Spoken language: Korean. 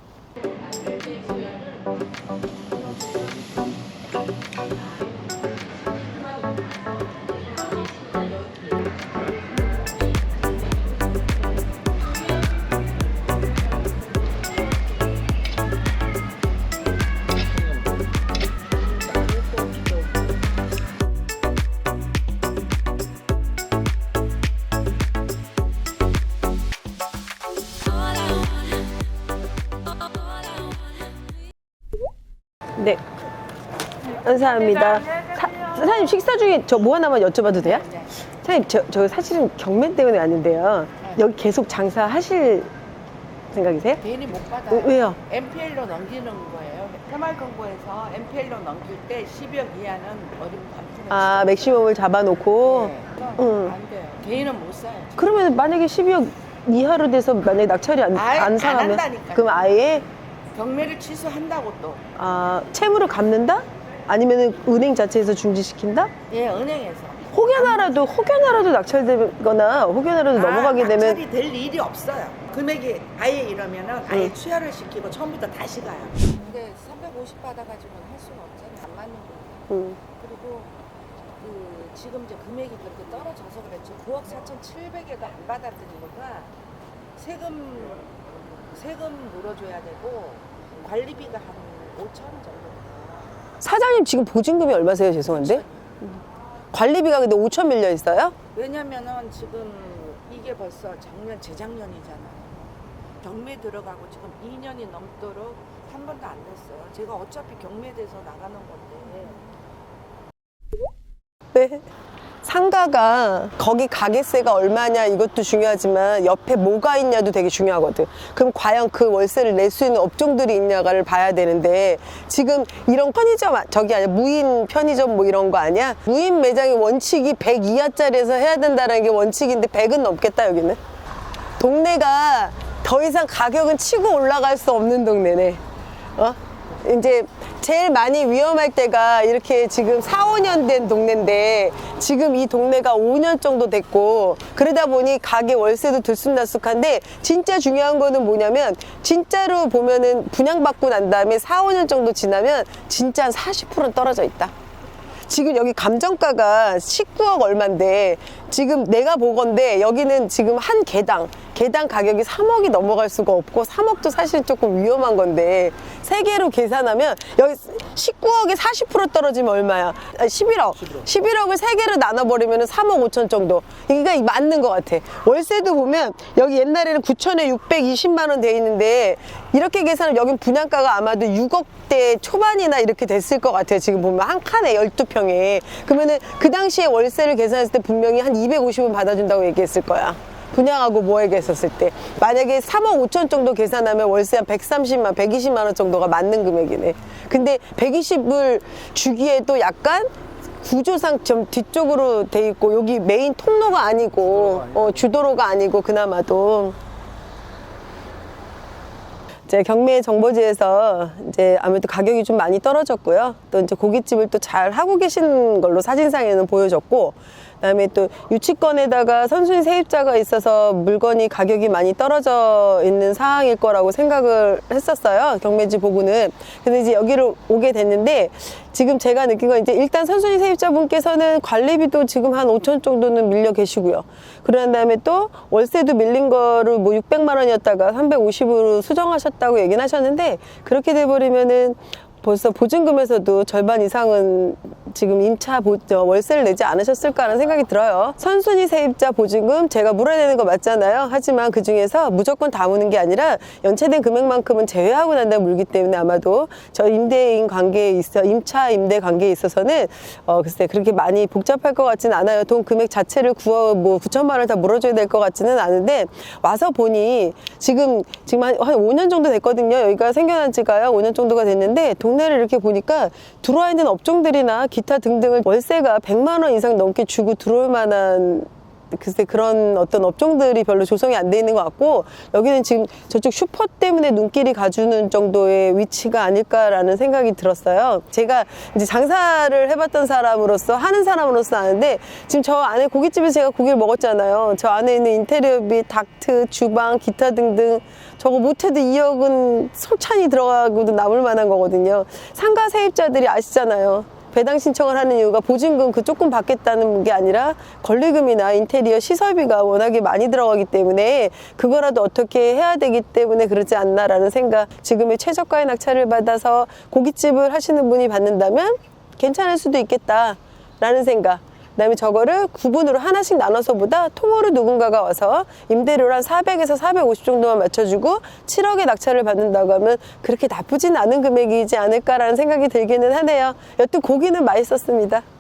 네. 감사합니다. 사, 사장님 식사 중에 저 뭐 하나만 여쭤봐도 돼요? 사장님 저, 저 사실은 경매 때문에 왔는데요. 여기 계속 장사하실 생각이세요? 괜히 못 어, 받아요. 왜요? MPL로 넘기는 거예요. 새마을금고에서 MPL로 넘길 때 10억 이하는 어린 반품해. 아 맥시멈을 잡아놓고 네. 응. 안 돼요. 개인은 못 사요. 그러면 만약에 12억 이하로 돼서 만약에 낙찰이 안, 아예 안안 상하면 한다니까요. 그럼 아예 경매를 취소한다고 또. 아, 채무를 갚는다? 아니면 은행 자체에서 중지시킨다? 예, 은행에서. 혹여나라도 혹여나라도 낙찰되거나 혹여나라도 넘어가게 아, 되면 낙찰이 될 일이 없어요. 금액이 아예 이러면은 아예 응. 취하를 시키고 처음부터 다시 가요. 근데 350 받아가지고는 할 수가 없잖아요. 안 맞는 거. 음, 그리고 그 지금 이제 금액이 그렇게 떨어져서 그랬죠. 9억 4,700에도 안 받아들이니까 세금 세금 물어줘야 되고 관리비가 한 5천 정도. 사장님 지금 보증금이 얼마세요? 죄송한데 관리비가 근데 5천 밀려 있어요? 왜냐면은 지금 이게 벌써 작년 재작년이잖아요. 경매 들어가고 지금 2년이 넘도록 한 번도 안 됐어요. 제가 어차피 경매돼서 나가는 건데. 네. 상가가 거기 가게세가 얼마냐 이것도 중요하지만 옆에 뭐가 있냐도 되게 중요하거든. 그럼 과연 그 월세를 낼 수 있는 업종들이 있냐가를 봐야 되는데 지금 이런 편의점 아- 저기 아니야 무인 편의점 뭐 이런 거 아니야? 무인 매장의 원칙이 100 이하짜리에서 해야 된다는 게 원칙인데 100은 넘겠다 여기는. 동네가 더 이상 가격은 치고 올라갈 수 없는 동네네. 어? 이제 제일 많이 위험할 때가 이렇게 지금 4, 5년 된 동네인데 지금 이 동네가 5년 정도 됐고 그러다 보니 가게 월세도 들쑥날쑥한데 진짜 중요한 거는 뭐냐면 진짜로 보면은 분양받고 난 다음에 4, 5년 정도 지나면 진짜 한 40%는 떨어져 있다. 지금 여기 감정가가 19억 얼마인데 지금 내가 보건데 여기는 지금 한 개당 개당 가격이 3억이 넘어갈 수가 없고 3억도 사실 조금 위험한 건데 세 개로 계산하면 여기 19억에 40% 떨어지면 얼마야? 아, 11억. 11억. 을 세 개로 나눠버리면 3억 5천 정도. 이게 맞는 것 같아. 월세도 보면 여기 옛날에는 9천에 620만 원 돼 있는데 이렇게 계산하면 여긴 분양가가 아마도 6억대 초반이나 이렇게 됐을 것 같아요. 지금 보면 한 칸에 12평에. 그러면은 그 당시에 월세를 계산했을 때 분명히 한 250은 받아준다고 얘기했을 거야. 분양하고 뭐 얘기했었을 때. 만약에 3억 5천 정도 계산하면 월세 한 130만, 120만 원 정도가 맞는 금액이네. 근데 120을 주기에도 약간 구조상 좀 뒤쪽으로 돼 있고 여기 메인 통로가 아니고 어, 주도로가 아니고 그나마도 이제 경매 정보지에서 이제 아무래도 가격이 좀 많이 떨어졌고요. 또 이제 고깃집을 또 잘 하고 계신 걸로 사진상에는 보여졌고, 그다음에 또 유치권에다가 선순위 세입자가 있어서 물건이 가격이 많이 떨어져 있는 상황일 거라고 생각을 했었어요. 경매지 보고는. 근데 이제 여기로 오게 됐는데 지금 제가 느낀 건 이제 일단 선순위 세입자분께서는 관리비도 지금 한 5천 정도는 밀려 계시고요. 그런 다음에 또 월세도 밀린 거를 뭐 600만 원이었다가 350으로 수정하셨다고 얘기는 하셨는데 그렇게 돼버리면은 벌써 보증금에서도 절반 이상은 지금 임차 보, 저 월세를 내지 않으셨을까라는 생각이 들어요. 선순위 세입자 보증금 제가 물어내는 거 맞잖아요. 하지만 그 중에서 무조건 다 무는 게 아니라 연체된 금액만큼은 제외하고 난다 물기 때문에 아마도 저 임대인 관계에 있어 임차 임대 관계에 있어서는 어 글쎄 그렇게 많이 복잡할 것 같지는 않아요. 돈 금액 자체를 9억 뭐 9천만 원을 다 물어줘야 될 것 같지는 않은데 와서 보니 지금 지금 한, 한 5년 정도 됐거든요. 여기가 생겨난 지가요. 5년 정도가 됐는데 동네를 이렇게 보니까 들어와 있는 업종들이나 기 기타 등등을 월세가 100만 원 이상 넘게 주고 들어올 만한 글쎄 그런 어떤 업종들이 별로 조성이 안 돼 있는 것 같고 여기는 지금 저쪽 슈퍼 때문에 눈길이 가주는 정도의 위치가 아닐까라는 생각이 들었어요. 제가 이제 장사를 해봤던 사람으로서 하는 사람으로서 아는데 지금 저 안에 고깃집에서 제가 고기를 먹었잖아요. 저 안에 있는 인테리어비, 닥트, 주방, 기타 등등 저거 못해도 2억은 솔찬히 들어가고도 남을 만한 거거든요. 상가 세입자들이 아시잖아요. 배당 신청을 하는 이유가 보증금 그 조금 받겠다는 게 아니라 권리금이나 인테리어 시설비가 워낙에 많이 들어가기 때문에 그거라도 어떻게 해야 되기 때문에 그러지 않나라는 생각 지금의 최저가의 낙찰을 받아서 고깃집을 하시는 분이 받는다면 괜찮을 수도 있겠다라는 생각 그다음에 저거를 구분으로 하나씩 나눠서보다 통으로 누군가가 와서 임대료를 한 400에서 450 정도만 맞춰주고 7억의 낙찰을 받는다고 하면 그렇게 나쁘진 않은 금액이지 않을까라는 생각이 들기는 하네요. 여튼 고기는 맛있었습니다.